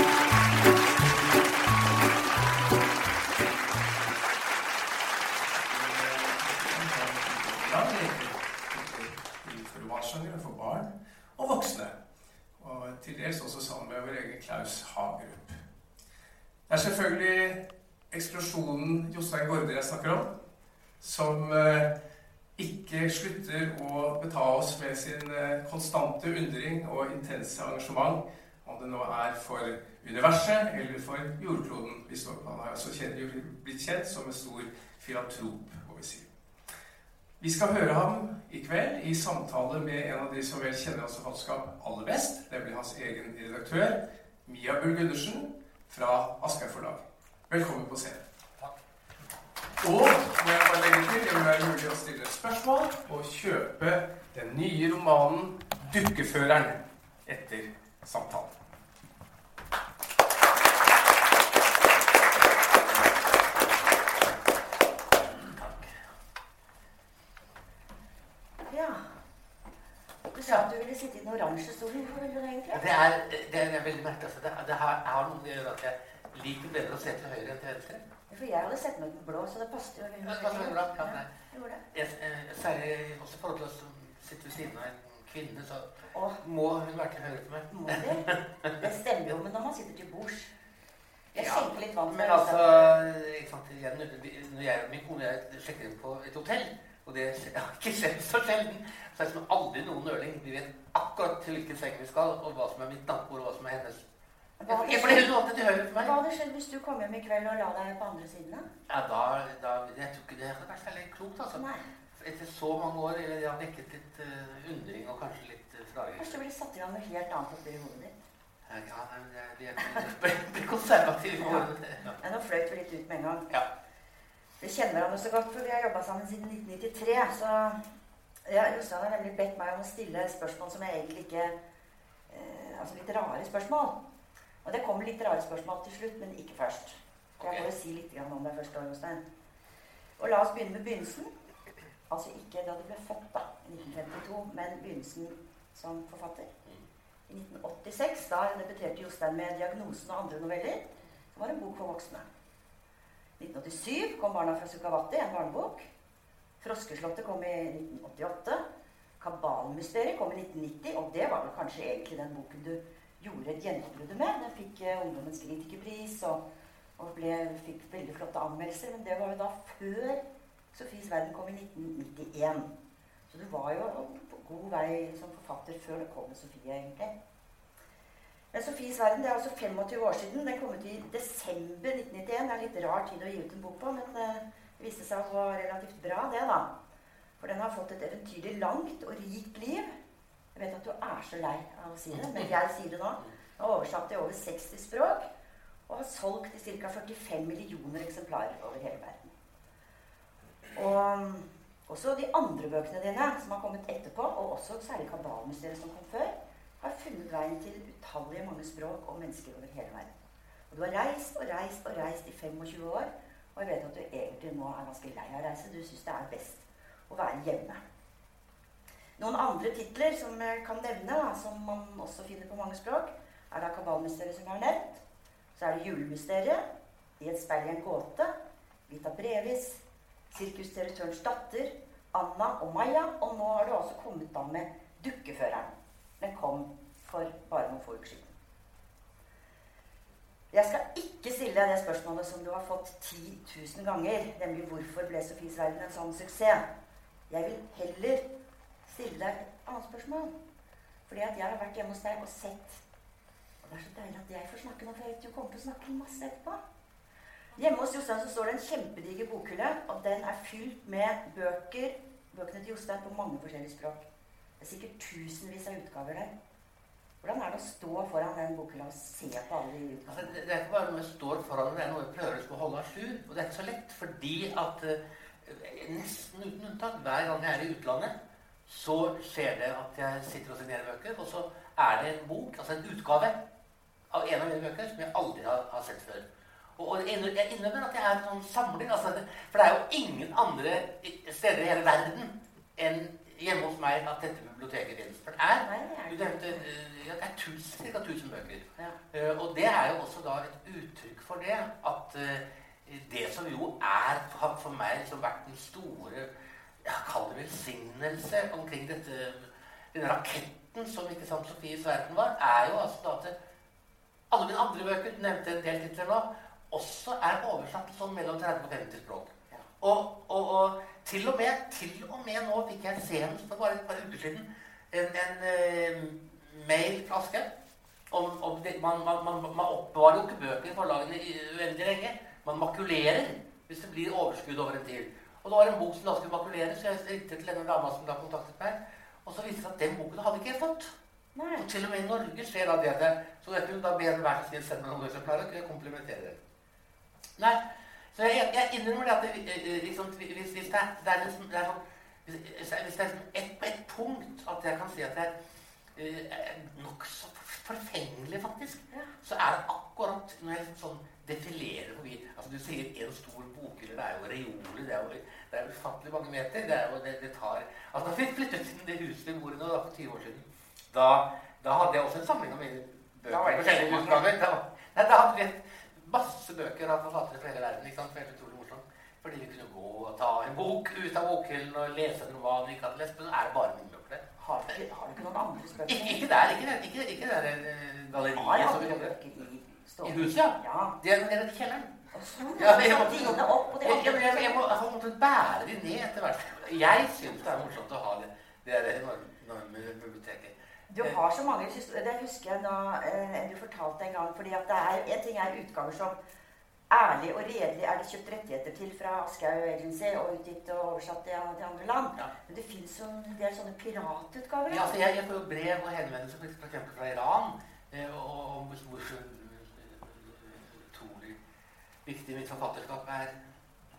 Og intense engasjement, om det nå er for universet eller for jordkloden vi står på. Han har kjent, blitt kjent som en stor filantrop, må vi si. Vi skal høre ham i kveld i samtale med en av de som vel kjenner hans forfatterskap aller best, nemlig hans egen redaktør, Mia Bull Gundersen fra Aschehoug Forlag. Velkommen på scenen. Og må jeg bare legge til, det vil være mulig å stille spørsmål og kjøpe den nye romanen 'Dukkeføreren' etter samtalen. Sitte i den oransje stolen. Hvorfor ville du egentlig? Det er, det er veldig merkelig. Altså. Det, det har, jeg har noe med å at jeg liker bedre å se til høyre enn til venstre. For jeg hadde sett meg ut blå, så det passet jo Ja, det passet bra. Ja, nei. det. Jeg, eh, særlig også i forhold til oss som ved siden av en kvinne, så Åh. må hun være til høyre for meg. må det? Det stemmer jo, men når man sitter til bords Jeg Ja, skjenker litt vann. Men altså, sant, igjen, når jeg og min kone jeg sjekker inn på et hotell, og det har ikke skjedd så sjelden, så er det som aldri noen nøling. Vi vet akkurat til hvilken seng vi skal, og hva som er mitt nattbord, og hva som er hennes. Hva hadde skjedd- hvis du kom hjem i kveld og la deg på andre siden? da? Ja, da, da, jeg tror ikke det hadde vært særlig klokt, altså. Nei. Etter så mange år, eller det har vekket litt uh, undring og kanskje litt uh, frager. Kanskje du ville satt i gang noe helt annet oppi hodet ditt? Ja, nei, men jeg- vi er blir konservativ. Ja. Ja, nå fløyt vi litt ut med en gang. Ja. Vi kjenner hverandre så godt, for vi har jobba sammen siden 1993. Så ja, Jostein har nemlig bedt meg om å stille spørsmål som jeg egentlig ikke eh, Altså litt rare spørsmål. Og det kommer litt rare spørsmål til slutt, men ikke først. For jeg må jo si litt om det først. Jostein. Og la oss begynne med begynnelsen. Altså ikke da du ble født, da, i 1952, men begynnelsen som forfatter. I 1986 da debuterte Jostein med 'Diagnosen' og andre noveller. Det var en bok for voksne. 1987 kom 'Barna fra Sukhavati', en barnebok. 'Froskeslottet' kom i 1988. 'Kabalmysteriet' kom i 1990, og det var vel kanskje egentlig den boken du gjorde et gjennombrudd med. Den fikk eh, Ungdommens kritikerpris og, og ble, fikk veldig flotte anmeldelser. Men det var jo da før 'Sofies verden' kom i 1991. Så du var jo på god vei som forfatter før det kom med Sofie, egentlig. Men Sofies verden det er altså 25 år siden. Den kom ut i desember 1991. Det er litt rar tid å gi ut en bok på, men eh, det viste seg å være relativt bra, det, da. For den har fått et eventyrlig langt og rikt liv. Jeg vet at du er så lei av å si det, men jeg sier det nå. Den er oversatt til over 60 språk og har solgt i ca. 45 millioner eksemplarer over hele verden. Og også de andre bøkene dine som har kommet etterpå, og også særlig Kabalmuseet som kom før, har funnet veien til utallige mange språk og mennesker over hele verden. Og du har reist og reist og reist i 25 år, og jeg vet at du egentlig nå er ganske lei av å reise. Du syns det er best å være hjemme. Noen andre titler som jeg kan nevne, da, som man også finner på mange språk, er da Kabalmysteriet, som jeg har nevnt. Så er det Julemysteriet, I et speil i en gåte, Vita Brevis, Sirkusdirektørens datter, Anna og Maja, og nå har du altså kommet da med Dukkeføreren. Den kom for bare noen få uker siden. Jeg skal ikke stille deg det spørsmålet som du har fått 10 000 ganger, nemlig hvorfor ble Sofies verden en sånn suksess? Jeg vil heller stille deg et annet spørsmål. Fordi at jeg har vært hjemme hos deg og sett Og det er så deilig at jeg får snakke nå, for jeg vet du kommer til å snakke masse etterpå. Hjemme hos Jostein så står det en kjempediger bokhylle, og den er fylt med bøker. Bøkene til Jostein på mange forskjellige språk. Det er sikkert tusenvis av utgaver der. Hvordan er det å stå foran den bokhylla og se på alle de Altså, utgavene? det, det er ikke bare noe jeg står foran, det er noe jeg prøver å holde à jour. Og det er ikke så lett, fordi at eh, nesten uten unntak, hver gang jeg er i utlandet, så skjer det at jeg sitter og signerer bøker, og så er det en bok, altså en utgave av en av mine bøker som jeg aldri har, har sett før. Og, jeg innrømmer- at jeg er en sånn samling. Altså, for det er jo ingen andre steder i hele verden enn hjemme hos meg at dette biblioteket finnes. For det er du nevnte eh, ja, det er tusen, ca. 1000 bøker. Ja. Uh, og det er jo også da et uttrykk for det at uh, det som jo er har for meg liksom vært den store ja, Kall det velsignelse omkring dette, denne raketten som ikke sant Sofies verden var, er jo altså da at alle mine andre bøker, du nevnte en del titler nå, også er oversatt sånn mellom 30 og 50 språk. Og, og, og til og med til og med nå fikk jeg senest for bare et par uker siden en, en uh, mail fra Aschehoug om, om det, man, man, man, man oppbevarer jo ikke bøker i forlagene uendelig lenge. Man makulerer hvis det blir overskudd over en tid. Og det var en bok som da skulle makuleres, så jeg ringte til denne dama som da kontaktet meg. Og så viste det seg at den boken hadde ikke jeg fått. Nei. Og til og med i Norge skjer da det. Så jeg kunne da be en sin sende meg noen eksemplarer, kunne komplementere det. Nei, så jeg, jeg innrømmer det at det, eh, eh, liksom, hvis, hvis det det er, liksom, det er sånn, hvis, hvis det er liksom et, på et punkt at jeg kan si at jeg eh, er nokså forfengelig, faktisk, Ja. så er det akkurat når jeg sånn defilerer forbi Altså Du sier en stor bokhylle, det er jo reoler, det er jo det er ufattelig mange meter. det er jo, det, det tar, altså Da vi flyttet i det huset vi bor i nå, da, for 20 år siden, da, da hadde jeg også en samling av mine Da var bøker. det forskjellige så utgaver. Da, nei, da hadde vi et masse bøker av forfattere fra hele verden. ikke sant? Helt utrolig morsomt. Fordi vi kunne gå og ta en bok ut av bokhyllen og lese en roman vi ikke hadde lest. Men nå er det bare mine bøker der. Har du, ikke- noen andre Ikke, ikke der, ikke ikke, ikke der eh, galleriet som vi andre kaller bøker i I huset, ja. Ja. Det er nede i kjelleren. Sånn, Ja, det og de Jeg, jeg, jeg, jeg må altså, måtte bære de ned etter hvert. Jeg syns det er morsomt å ha det, det der enorme, enorme biblioteket. Du har så mange historier. Det husker jeg da eh, du fortalte en gang. fordi at det er, En ting er utgaver som ærlig og redelig er det kjøpt rettigheter til fra Aschehoug Agency og utgitt og oversatt til, andre land. Ja. Men det fins en del sånne piratutgaver. Ja, altså, jeg, jeg får jo brev og henvendelser eksempel fra Iran eh, om hvor utrolig viktig mitt forfatterskap er.